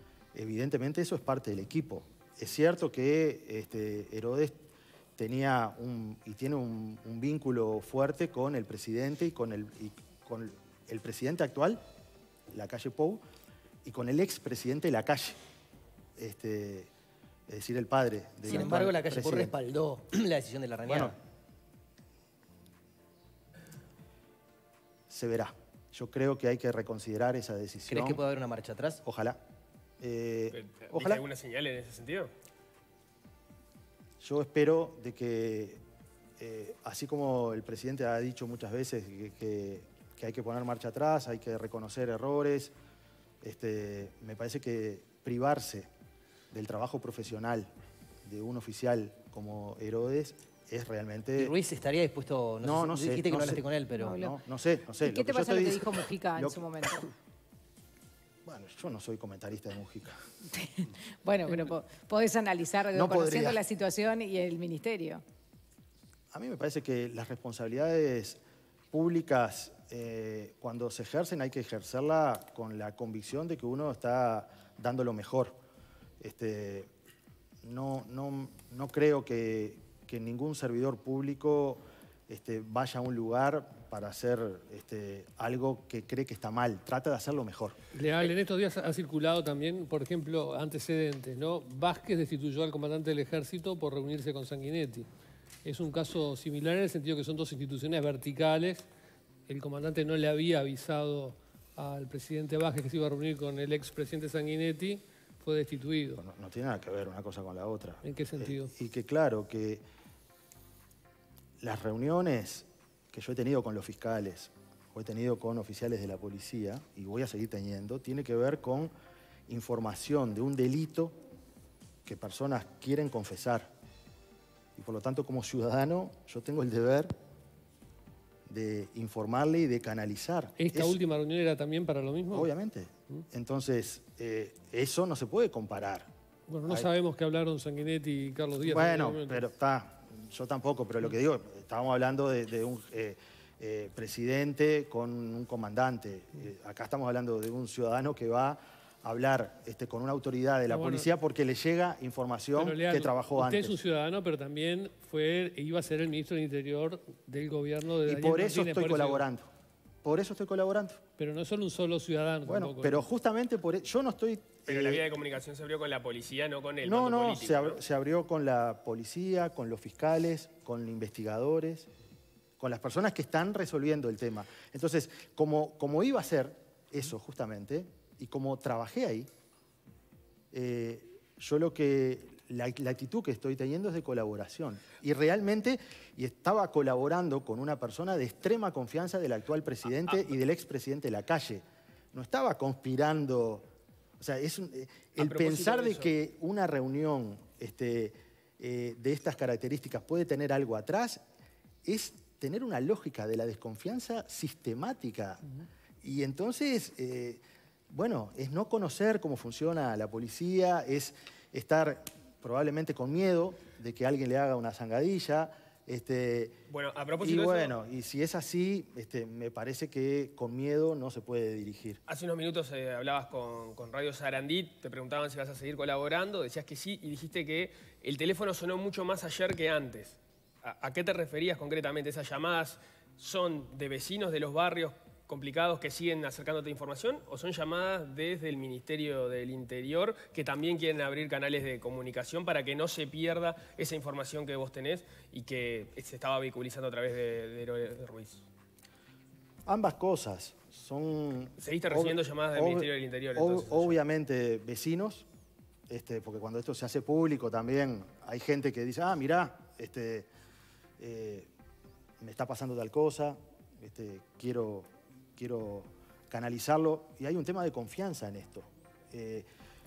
evidentemente eso es parte del equipo. Es cierto que este, Herodes tenía un, y tiene un, un vínculo fuerte con el presidente y con el, y con el presidente actual, la calle Pou, y con el expresidente de la calle, este, es decir, el padre del Sin embargo, la calle Pou respaldó la decisión de la. Bueno, se verá. Yo creo que hay que reconsiderar esa decisión. ¿Crees que puede haber una marcha atrás? Ojalá. Eh, ¿Viste ojalá. alguna señal en ese sentido? Yo espero de que, eh, así como el presidente ha dicho muchas veces que, que- que hay que poner marcha atrás, hay que reconocer errores, este, me parece que privarse del trabajo profesional de un oficial como Herodes es realmente... ¿Y Ruiz estaría dispuesto? No, sé, no sé, Dijiste que no no hablaste sé. con él, pero... No. No, no sé, no sé. ¿Y qué te pasa lo que dijo Mujica en lo- su momento? Bueno, yo no soy comentarista de Mujica. Bueno, pero po- podés analizar No conociendo podría. la situación y el ministerio. A mí me parece que las responsabilidades públicas, eh, cuando se ejercen, hay que ejercerla con la convicción de que uno está dando lo mejor. Este, no, no, no creo que, que ningún servidor público este, vaya a un lugar para hacer este, algo que cree que está mal. Trata de hacerlo mejor. Leal, en estos días ha circulado también, por ejemplo, antecedentes, ¿no? Vázquez destituyó al comandante del ejército por reunirse con Sanguinetti. Es un caso similar en el sentido que son dos instituciones verticales. El comandante no le había avisado al presidente Vázquez que se iba a reunir con el expresidente Sanguinetti, fue destituido. No, no tiene nada que ver una cosa con la otra. ¿En qué sentido? Eh, y que claro, que las reuniones que yo he tenido con los fiscales o he tenido con oficiales de la policía, y voy a seguir teniendo, tiene que ver con información de un delito que personas quieren confesar. Y por lo tanto, como ciudadano, yo tengo el deber de informarle y de canalizar. ¿Esta Eso- última reunión era también para lo mismo? Obviamente. Entonces, eh, eso no se puede comparar. Bueno, no Hay- sabemos qué hablaron Sanguinetti y Carlos Díaz. en Bueno, pero está, yo tampoco, pero lo que digo, estábamos hablando de, de un eh, eh, presidente con un comandante. Eh, acá estamos hablando de un ciudadano que va a hablar este, con una autoridad de la bueno. policía porque le llega información Pero, que trabajó usted antes. es un ciudadano, pero también fue, iba a ser el ministro del Interior del gobierno de Y Daniel por eso Martínez, estoy por eso- colaborando. Por eso estoy colaborando. Pero no solo un solo ciudadano Bueno, tampoco. pero justamente por e- yo no estoy... Pero la eh, vía de comunicación se abrió con la policía, no con el No, no, político, se, ab- ¿no? se abrió con la policía, con los fiscales, con investigadores, con las personas que están resolviendo el tema. Entonces, como, como iba a ser eso justamente, y como trabajé ahí, eh, yo lo que, la, la actitud que estoy teniendo es de colaboración. Y realmente, y estaba colaborando con una persona de extrema confianza del actual presidente y del expresidente de la calle. No estaba conspirando. O sea, es un- eh, el pensar de que una reunión este, eh, de estas características puede tener algo atrás es tener una lógica de la desconfianza sistemática. Y entonces, eh, bueno, es no conocer cómo funciona la policía, es estar probablemente con miedo de que alguien le haga una zangadilla. Este, Bueno, a y propósito de eso, bueno, y si es así, este, me parece que con miedo no se puede dirigir. Hace unos minutos eh, hablabas con, con Radio Sarandí, te preguntaban si vas a seguir colaborando, decías que sí y dijiste que el teléfono sonó mucho más ayer que antes. ¿A, a qué te referías concretamente? ¿Esas llamadas son de vecinos de los barrios complicados que siguen acercándote información o son llamadas desde el Ministerio del Interior que también quieren abrir canales de comunicación para que no se pierda esa información que vos tenés y que se estaba vehiculizando a través de, de Ruiz? Ambas cosas son... ¿Seguiste recibiendo ob- llamadas del ob- Ministerio del Interior, ob- entonces? obviamente vecinos, este, porque cuando esto se hace público también hay gente que dice, ah, mirá, este, eh, me está pasando tal cosa, este, quiero, quiero canalizarlo. Y hay un tema de confianza en esto. Eh,